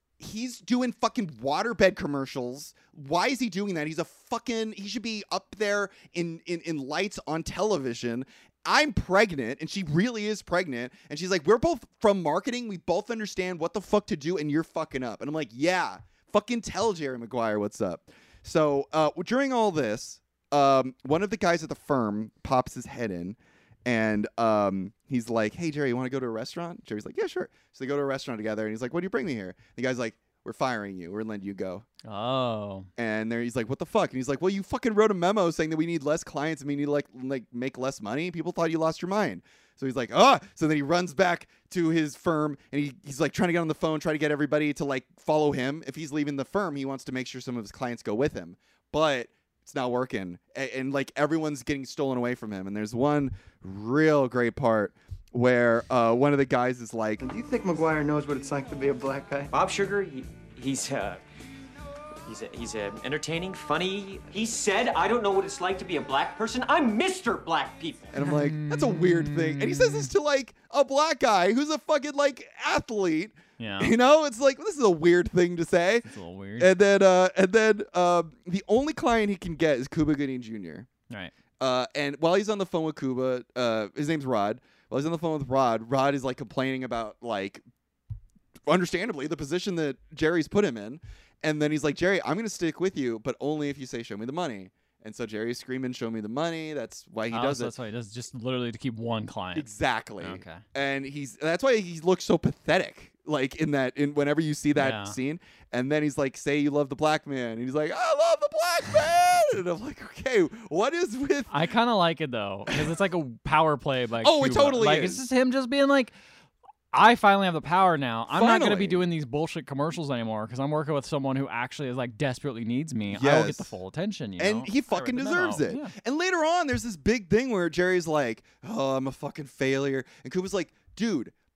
He's doing fucking waterbed commercials. Why is he doing that? He's a fucking he should be up there in in, in lights on television. I'm pregnant and she really is pregnant and she's like we're both from marketing, we both understand what the fuck to do and you're fucking up. And I'm like, "Yeah, fucking tell Jerry Maguire what's up." So, uh during all this, um one of the guys at the firm pops his head in and um, he's like, "Hey Jerry, you want to go to a restaurant?" Jerry's like, "Yeah, sure." So they go to a restaurant together, and he's like, "What do you bring me here?" The guy's like, "We're firing you. We're letting you go." oh. And there he's like, "What the fuck?" And he's like, "Well, you fucking wrote a memo saying that we need less clients and we need to like like make less money. People thought you lost your mind." So he's like, "Ah!" So then he runs back to his firm and he, he's like trying to get on the phone, try to get everybody to like follow him. If he's leaving the firm, he wants to make sure some of his clients go with him, but it's not working. A- and like everyone's getting stolen away from him. And there's one real great part where uh, one of the guys is like, Do you think McGuire knows what it's like to be a black guy? Bob Sugar, he, he's uh, he's a, he's a entertaining, funny. He said, "I don't know what it's like to be a black person. I'm Mr. Black People." And I'm like, that's a weird thing. And he says this Hmm. to like a black guy who's a fucking like athlete. Yeah. You know, it's like this is a weird thing to say. It's a little weird. And then uh and then uh, the only client he can get is Cuba Gooding Jr. right. Uh, and while he's on the phone with Cuba, uh, his name's Rod. While he's on the phone with Rod, Rod is like complaining about like, understandably, the position that Jerry's put him in. And then he's like, Jerry, I'm gonna stick with you, but only if you say, "Show me the money." And so Jerry's screaming, "Show me the money!" That's why he Oh, does so it. That's why he does it, just literally to keep one client. Exactly. Okay. And he's that's why he looks so pathetic. Like in that in whenever you see that Yeah. scene. And then he's like, say you love the black man. And he's like, I love the black man. And I'm like, okay, what is with I kind of like it though because it's like a power play by. Oh, it Cuba. totally Like is. it's just him just being like, I finally have the power now. I'm not going to Finally. be doing these bullshit commercials anymore because I'm working with someone who actually is like desperately needs me. I will get the Yes. full attention. You know? and I he read fucking the deserves memo. it. Yeah. And later on, there's this big thing where Jerry's like, "Oh, I'm a fucking failure," and Cuba's like, "Dude,